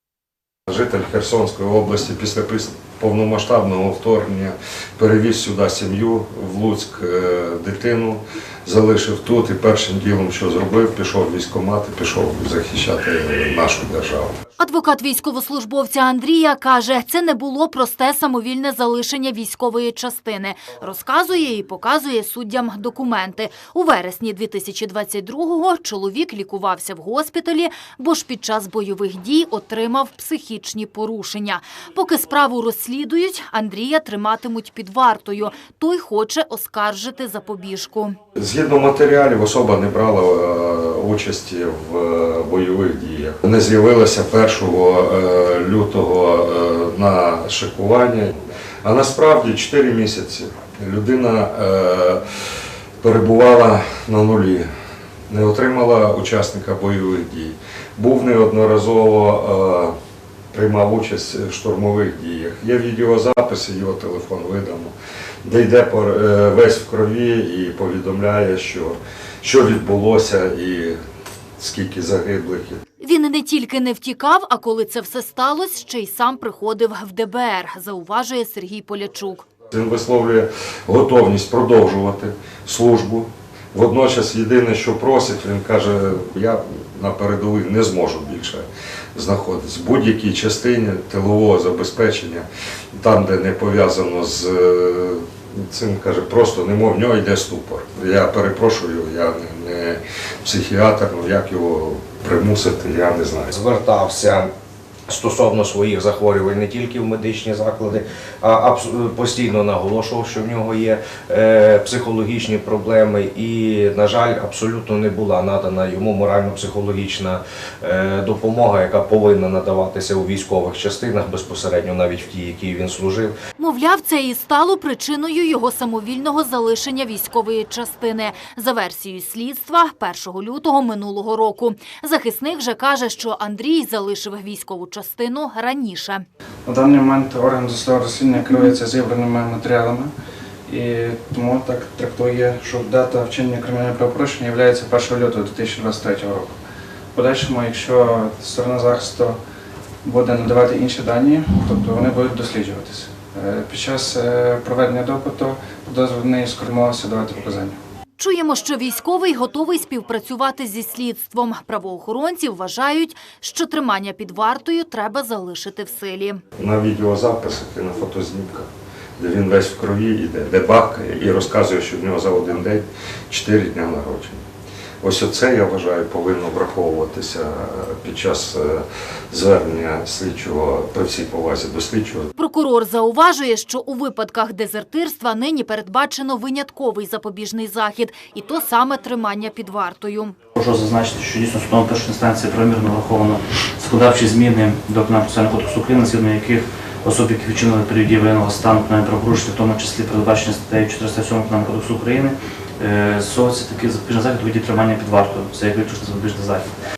Житель Херсонської області після повномасштабного вторгнення перевіз сюди сім'ю в Луцьк, е, дитину, залишив тут і першим ділом, що зробив, пішов в військкомат і пішов захищати нашу державу. Адвокат військовослужбовця Андрія каже, це не було просте самовільне залишення військової частини. Розказує і показує суддям документи. У вересні 2022-го чоловік лікувався в госпіталі, бо ж під час бойових дій отримав психічні порушення. Поки справу розслідують, Андрія триматимуть під вартою. Той хоче оскаржити запобіжку. Згідно матеріалів, особа не брала е, участі в е, бойових діях. Не з'явилася 1 е, лютого е, на шикування. А насправді 4 місяці людина перебувала на нулі, не отримала учасника бойових дій. Був неодноразово. Приймав участь в штурмових діях. Є відеозаписи, його телефон видамо, де йде е, весь в крові і повідомляє, що, що відбулося і скільки загиблих. Він не тільки не втікав, а коли це все сталося, ще й сам приходив в ДБР, зауважує Сергій Полячук. Він висловлює готовність продовжувати службу. Водночас єдине, що просить, він каже, я на передовій не зможу більше знаходитися. В будь-якій частині тилового забезпечення, там, де не пов'язано з е, цим, каже, просто немов в нього йде ступор. Я перепрошую, я не, не психіатр, ну як його примусити, я не знаю. звертався стосовно своїх захворювань не тільки в медичні заклади, а постійно наголошував, що в нього є е, психологічні проблеми, і, на жаль, абсолютно не була надана йому морально-психологічна е, допомога, яка повинна надаватися у військових частинах безпосередньо, навіть в тій, якій він служив. Мовляв, це і стало причиною його самовільного залишення військової частини. За версією слідства, 1 лютого минулого року. Захисник же каже, що Андрій залишив військову частину раніше. На даний момент орган досудового розслідування керується зібраними матеріалами, і тому так трактує, що дата вчинення кримінального правопорушення є 1 лютого 2023 року. Подальшому, якщо сторона захисту буде надавати інші дані, тобто вони будуть досліджуватися. Е, Під час е, проведення допиту підозрюваний скоримувався давати показання. Чуємо, що військовий готовий співпрацювати зі слідством. Правоохоронці вважають, що тримання під вартою треба залишити в силі. на відеозаписах і на фотознімках, де він весь в крові йде, де бахкає і розказує, що в нього за один день 4 дня народження. Ось оце, я вважаю, повинно враховуватися під час е, звернення слідчого при всій повазі до слідчого. Прокурор зауважує, що у випадках дезертирства нині передбачено винятковий запобіжний захід, і то саме тримання під вартою. Прошу зазначити, що дійсно судом першої інстанції правомірно враховано законодавчі зміни до Кримінального процесуального кодексу України, згідно яких осіб, які вчинили в воєнного стану кримінальне правопорушення, в тому числі передбачені статтею 407 Кримінального кодексу України, е, застосовується такий запобіжний захід у виді тримання під вартою. Це як виключно запобіжний захід.